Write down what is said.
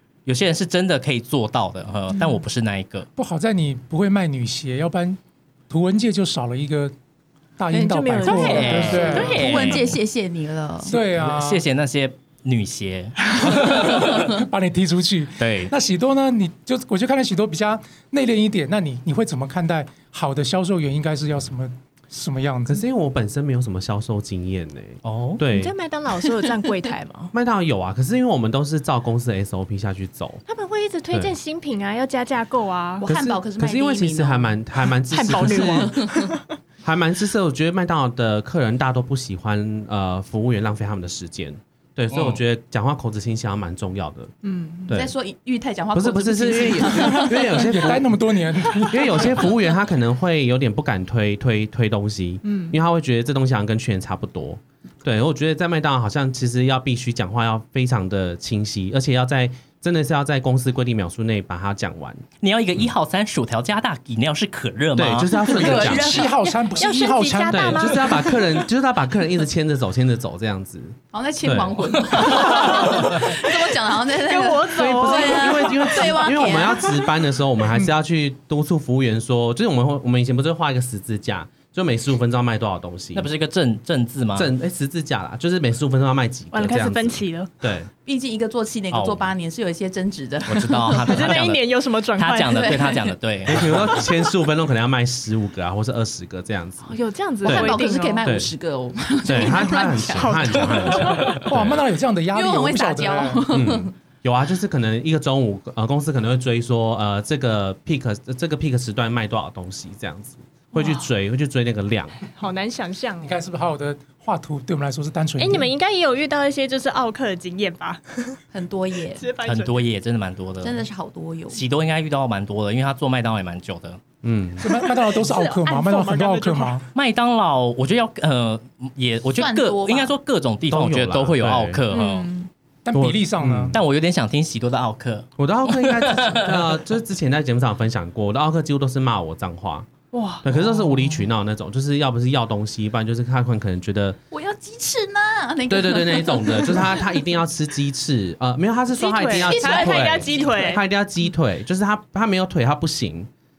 有些人是真的可以做到的，嗯呃，但我不是那一个。不好在你不会卖女鞋，要不然图文界就少了一个大英道百货，对就没有对人不对对？图文界谢谢你了。对啊，谢谢那些女鞋， 把你踢出去。对，那喜多呢？你就我就看到喜多比较内敛一点，那你你会怎么看待好的销售员应该是要什么什么样可子？是因为我本身没有什么销售经验呢、嗯哦，对？你，在麦当劳的时候有站柜台吗 麦当劳有啊，可是因为我们都是照公司的 SOP 下去走。他们会一直推荐新品啊，要加价购啊我。可汉堡可是卖可是因为第一其名实哦还蛮还蛮自私汉堡女王， 还蛮自私的。我觉得麦当劳的客人大多不喜欢呃服务员浪费他们的时间，对，所以嗯我觉得讲话口齿清晰还蛮重要的。嗯，你在对，说玉泰讲话不是口不齿是是因为清晰因为有些服也待那么多年， 因为有些服务员他可能会有点不敢推推推东西，嗯，因为他会觉得这东西好像跟去年差不多。对，我觉得在麦当劳好像其实要必须讲话要非常的清晰，而且要在真的是要在公司规定秒数内把它讲完。你要一个一号餐薯条加大饮料是可热吗？对，就是要顺着 讲。七号餐不是要一号升级餐加，大对，吗就是要把客人，就是要把客人一直牵着走，牵着走这样子。好像在牵亡 魂，跟我讲的好像在那跟个我所以走不啊是对啊因为因为值 对哇因为我们天要啊值班的时候，我们还是要去督促服务员说，就是我们会我们以前不是画一个十字架，就每十五分钟要卖多少东西？那不是一个正正字吗？正哎十字架啦，就是每十五分钟要卖几个完了，这开样始子分。歧了。对，毕竟一个做七年，一个哦做八年，是有一些争执的。我知道他可是他那讲一的，年有什么转换？他讲的对对，他讲的 对。哎，比如说前十五分钟可能要卖十五个啊，或是二十个这样子。哦有这样子我的汉规堡可定是可以卖对五十个哦，对他他很强，好他很强，他很强。哇，麦当劳有这样的压力，因为我很我会不撒晓得娇欸。嗯，有啊，就是可能一个中午，呃，公司可能会追说，呃，这个 peak 呃这个 peak 时段卖多少东西这样子，会去追，会去追那个量。好难想象你哦。看是不是好的画图对我们来说是单纯哎，一点？你们应该也有遇到一些就是奥克的经验吧？很多耶直，接翻很转多耶，真的蛮多的，真的是好多哟。喜多应该遇到蛮多的，因为他做麦当劳也蛮久的。嗯，所以麦麦当劳都是奥克是吗？暗讽吗麦当劳很多奥克吗？麦当劳，我觉得要呃，也我觉得算各多吧应该说各种地方，都有我觉得啦都会有奥哦克哈。嗯，但比例上呢嗯？但我有点想听喜多的奥克，我的奥克应该之前呃，就是之前在节目上有分享过，我的奥克几乎都是骂我脏话，哇，对，可是都是无理取闹那种，就是要不是要东西，不然就是他可能可能觉得，我要鸡翅呢， 那个对对对，那一种的，就是他他一定要吃鸡翅，呃，没有，他是说他一定要鸡鸡腿他一定要腿，鸡腿，他一定要鸡腿，就是他他没有腿他不行，